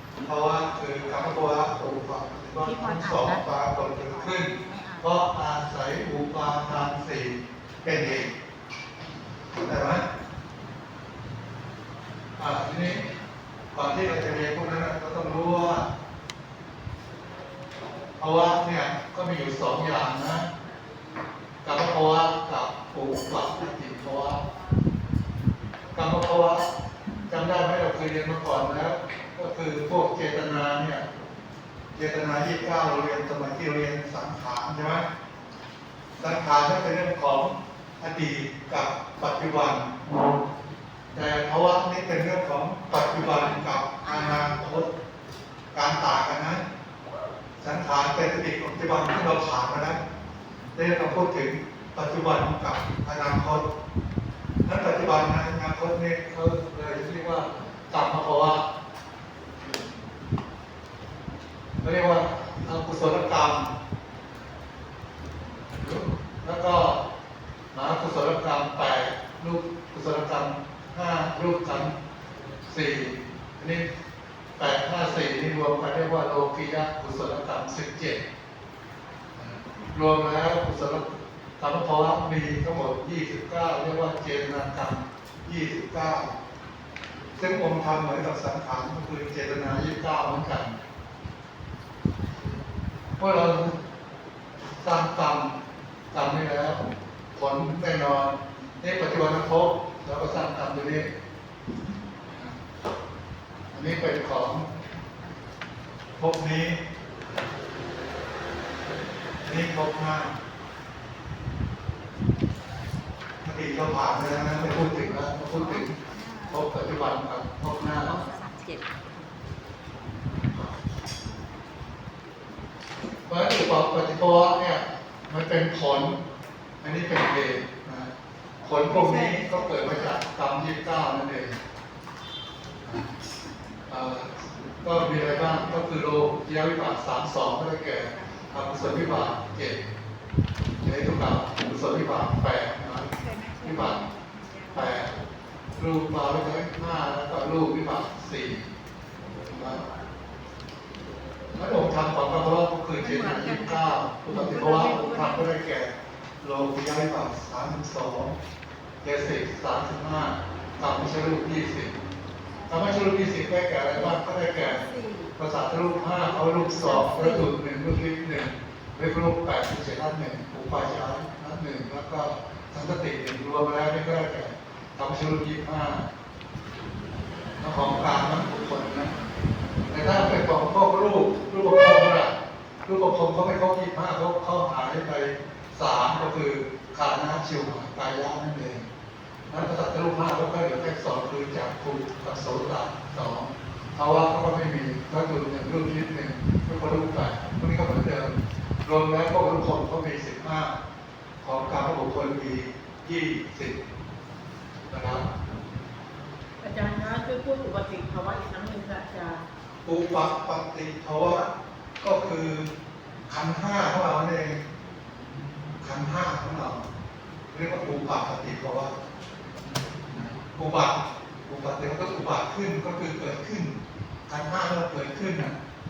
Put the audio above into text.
คือกรรมภาวะอุปาว่าทั้งสองปรากฏเกิดขึ้น เพราะอาศัยอุปาทานสี่เป็นเหตุเข้าใจไหมอ่าทีนี้ก่อนที่เราจะเรียนพวกนั้นนะก็ต้องรู้ว่าภาวะเนี่ยก็มีอยู่สองอย่างนะกรรมภาวะกับอุปาทิฏฐิภาวะกรรมภาวะจำได้ไหมเราเคยเรียนมาก่อนแล้ว ก็คือพวกเจตนาเนี่ยเจตนาที่เก้าเราเรียนสมัยที่เรียนสังขารใช่ไหมสังขารก็เป็นเรื่องของอดีตกับปัจจุบัน แต่ภาวะนี่เป็นเรื่องของปัจจุบันกับอนาคตการต่างกันนะสังขารเป็นอดีตปัจจุบันที่เราผ่านมาแล้วได้เราพูดถึงปัจจุบันกับอนาคตนั้นปัจจุบันนะอนาคตนี่ยเขาเลยเรียกว่ากรรมภาวะ เขาเรียกว่าอกุ ศลกรรม แล้วก็มหากุศลกรรมแปดรูปกุศลกรรมห้ารูปกรรมสี่อันนี้แปดห้าสี่นี่รวมกันเรียกว่าโลกิยะกุศลกรรมสิบเจ็ดรวมแล้วกุศลกรรมภาวะมีทั้งหมดยี่สิบเก้าเรียกว่าเจตนากรรมยี่สิบเก้าซึ่งองค์ธรรมเหมือนกับสังขารก็คือเจตนายี่สิบเก้าเหมือนกัน เมื่อเราสร้างกรรมกรรมนี้แล้วผลแน่นอนนี่ปัจจุบันพแล้วก็สร้างกรรมตัวนี้อันนี้เป็นของภพนี้อันนี้ภพหน้าเมื่อกี้เราผ่านไปแล้วนะไม่พูดถึงแล้วพูดถึงภพปัจจุบันกับภพหน้า สามเจ็ด เพราะฉะนั้น อุปปฏิภาวะเนี่ยมันเป็นผลอันนี้เป็นเหตุนะผลพวกนี้ก็เกิดมาจากกรรมยี่สิบเก้านั่นเองเอ่อก็มีอะไรบ้างก็คือโลกียวิบากสามสองก็ได้แก่อกุศลวิบากเจ็ดในทุกข์อกุศลวิบากแปดนะวิบากแปดรูปมาวิบากห้าแล้วก็รูปวิบากสี่นะ พระองค์ธรรมของพระพุทธก็คือเจตนาที่เก้าอุปติภาวะองค์ธรรมก็ได้แก่โลกุยาวิบาสามสิบสองเจสิกสามสิบห้ากรรมไม่ชรูปยี่สิบกรรมไม่ชรูปยี่สิบได้แก่อะไรบ้างก็ได้แก่ภาษาทรูปห้าเอารูปสองประดุหนึ่งรูปลิบหนึ่งเรียกรูปแปดสิบเจ็ดนัดหนึ่งอุปาจารนัดหนึ่งแล้วก็สังกติหนึ่งรวมมาแล้วนี่ก็ได้แก่กรรมไม่ชรูปยี่ห้าของกลางนั้นบุคคลนะ แต่ถ้าเป็นของพวกรูปรูปประคมล่ะรูปประคมเขาไม่ครบยี่ห้าเขาเขาหายไปสามก็คือขานะชิวหากายะนั่นเองนั้นภาษารูปห้าเขาก็เหลือแค่สองคือจากภูกับโสตะสองภาวะเขาก็ไม่มีก็คือหนึ่งรูปนิดหนึ่งรูปรูปแปดพวกนี้ก็เหมือนเดิมรวมแล้วพวกรูปคนเขามีสิบห้าของการบุคคลมียี่สิบนะครับอาจารย์คะช่วยพูดอุปติภาวะอีก อุปปฏิภาวะก็คือขันห้าของเราเองขันห้าของเรา เรียกว่าอุปปฏิภาวะอุบัติอุบัติก็อุบัติขึ้นก็คือเกิดขึ้นขันห้าเราเกิดขึ้นน่ะ